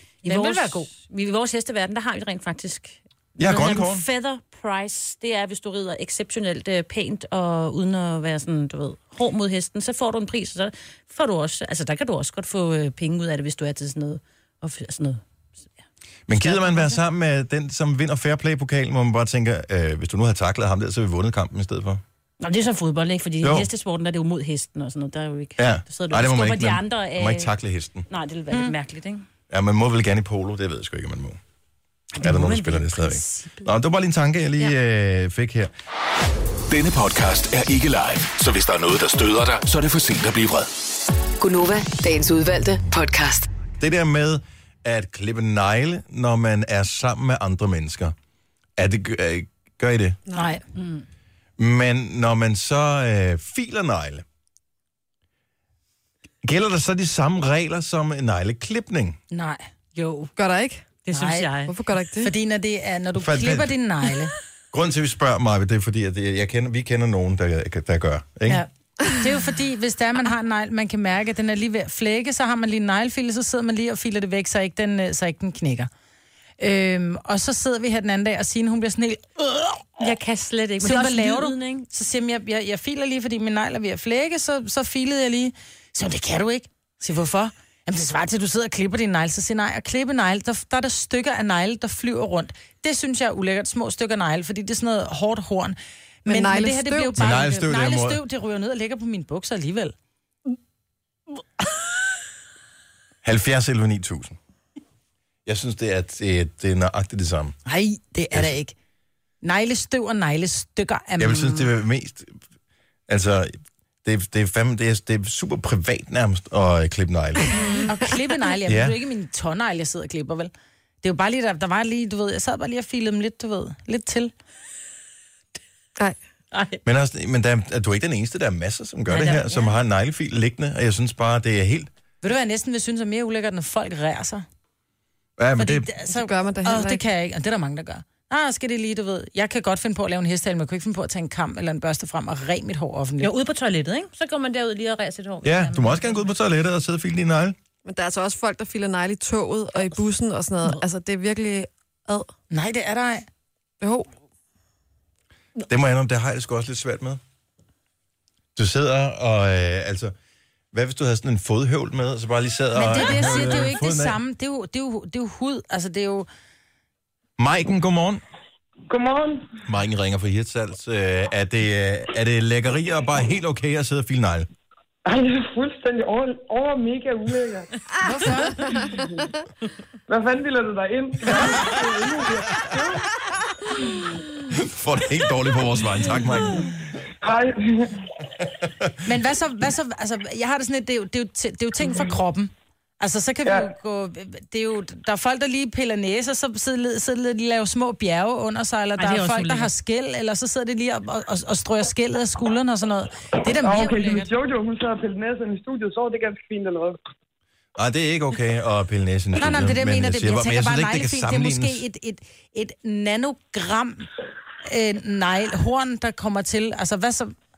I Den vil være god. Vi, I vores hesteverden, der har vi rent faktisk... Jeg har noget, der grønne hedder kort. Feather price, det er, hvis du rider exceptionelt øh, pænt og uden at være sådan, du ved, hård mod hesten, så får du en pris, og så får du også, altså der kan du også godt få øh, penge ud af det, hvis du er til sådan noget. Og f- sådan noget. Men gider man være sammen med den, som vinder fair play-pokalen, hvor man bare tænker, øh, hvis du nu havde taklet ham der, så havde vi vundet kampen i stedet for? Nå, men det er så fodbold, ikke? Fordi Jo. jo. hestesporten der er det jo mod hesten og sådan noget. Der er jo ikke... Ja. Så sidder du Nej, og det må man skubber ikke. de Man- andre man må ikke takle hesten. Nej, det vil være mm. lidt mærkeligt, ikke? Ja, man må vel gerne i polo, det ved jeg sgu ikke, om man må. er der nogen, der spiller det stadigvæk? Nå, det var bare lige en tanke, jeg lige ja. øh, fik her. Denne podcast er ikke live, så hvis der er noget, der støder dig, så er det for sent at blive vred. Gunova, dagens udvalgte podcast. Det der med at klippe negle, når man er sammen med andre mennesker. Er det, gør, øh, gør I det? Nej. Mm. Men når man så øh, filer negle, gælder der så de samme regler som en negleklipning? Nej. Jo. Gør der ikke? Det synes jeg. Hvorfor gør der ikke det? Fordi når, det er, når du For- klipper din negle, Grunden til, at vi spørger mig, det er fordi, at jeg kender, vi kender nogen, der, der gør. Ikke? Ja. Ja. Det er jo fordi, hvis der man har en negl, man kan mærke, at den er lige ved at flække, så har man lige en neglefile, så sidder man lige og filer det væk, så ikke den, øh, så ikke den knækker. Øhm, og så sidder vi her den anden dag, og Signe, hun bliver sådan helt... Jeg kan slet ikke. Men Så det er hvad også laver lyden, du? ikke? Så siger hun, jeg, jeg, jeg filer lige, fordi min negl er ved at flække, så, så filede jeg lige. Så siger hun, det kan du ikke. Så siger jeg, hvorfor? Jamen, det svarer til, at du sidder og klipper din negl. Så siger jeg, nej, at klippe negl, der, der er der stykker af negle, der flyver rundt. Det synes jeg er ulækkert, små stykker negle, fordi det er sådan noget hårdt horn. Men, men, men det her, det neglestøv? blev Men bare... neglestøv, det er neglestøv, måde. det, det ryger ned og ligger på mine bukser alligevel. 70 11 9000. Jeg synes, det er, det, er- det er nøjagtigt det samme. Nej, det er der ikke. Neglestøv og neglestykker er... Jeg vil synes, det er mest... Altså, det, er- det, er, fandme, det, er, det er super privat nærmest at øh, klippe negle. Og klippe negle, jamen, Ja. ja. det er jo ikke min tånegle, jeg sidder og klipper, vel? Det er jo bare lige, der, der var lige, du ved, jeg sad bare lige og filede dem lidt, du ved, lidt til. Nej. Men, også, men der, er- er du er ikke den eneste, der er masser, som gør Nej, det der- her, som har en neglefil liggende, og jeg synes bare, det er helt... Ved du hvad, jeg næsten vil synes er mere ulækkert, når folk rærer sig? Ja, men Fordi det, det, så, Det gør man da heller åh, det ikke. kan jeg ikke, og det er der mange, der gør. Ah, skal det lige, du ved. Jeg kan godt finde på at lave en hestehal, men jeg kunne ikke finde på at tage en kam eller en børste frem og ræ mit hår offentligt. Jo, ude på toilettet, ikke? Så går man derud lige og ræser sit hår. ja, du må også gerne gå ud på toilettet og sidde og file dine negle. Men der er altså også folk, der filer negle i toget og i bussen og sådan noget. Altså, det er virkelig ad. Nej, det er der ej. Jo. Det må jeg indrømme, det har jeg det sgu også lidt svært med. Du sidder og... Øh, altså, hvad hvis du havde sådan en fodhøvl med, og så bare lige sad og... Men det er det, jeg siger, det er jo øh, ikke det foden af? samme. Det er jo, det er jo, det er jo hud, altså det er jo... Maiken, godmorgen. Godmorgen. Maiken ringer fra Hirtshals. Øh, er, det, øh, er det lækkerier og bare helt okay at sidde og file negle? Ej, det er fuldstændig over, over mega ulækkert. Hvorfor? Hvad fanden bilder du dig ind? Får det helt dårligt på vores vej. Tak, Maiken. Ej. Men hvad så, hvad så, altså, jeg har det sådan lidt, det er jo, det er jo, ti- det er jo ting fra kroppen. Altså, så kan ja. vi jo gå, det er jo, der er folk, der lige piller næser, så sidder, sidder de laver små bjerge under sig, eller Ej, der det er er, er også folk, der ulækkert. har skæld, eller så sidder de lige og, og, og, og strøger skældet af skulderen og sådan noget. Det er da Nå, mere okay, så ulækkert. hvis Jojo, hun så har pillet næsen i studiet, så er det ganske fint eller noget. Nej, det er ikke okay at pille næsen. i Nej, nej, men det er det, studiet, jeg mener. Det, siger jeg bare- men tænker synes bare, ikke, det kan neglefint, det er måske sammenlignes. et, et, et nanogram øh, negl, horn, der kommer til. Altså, hvad så?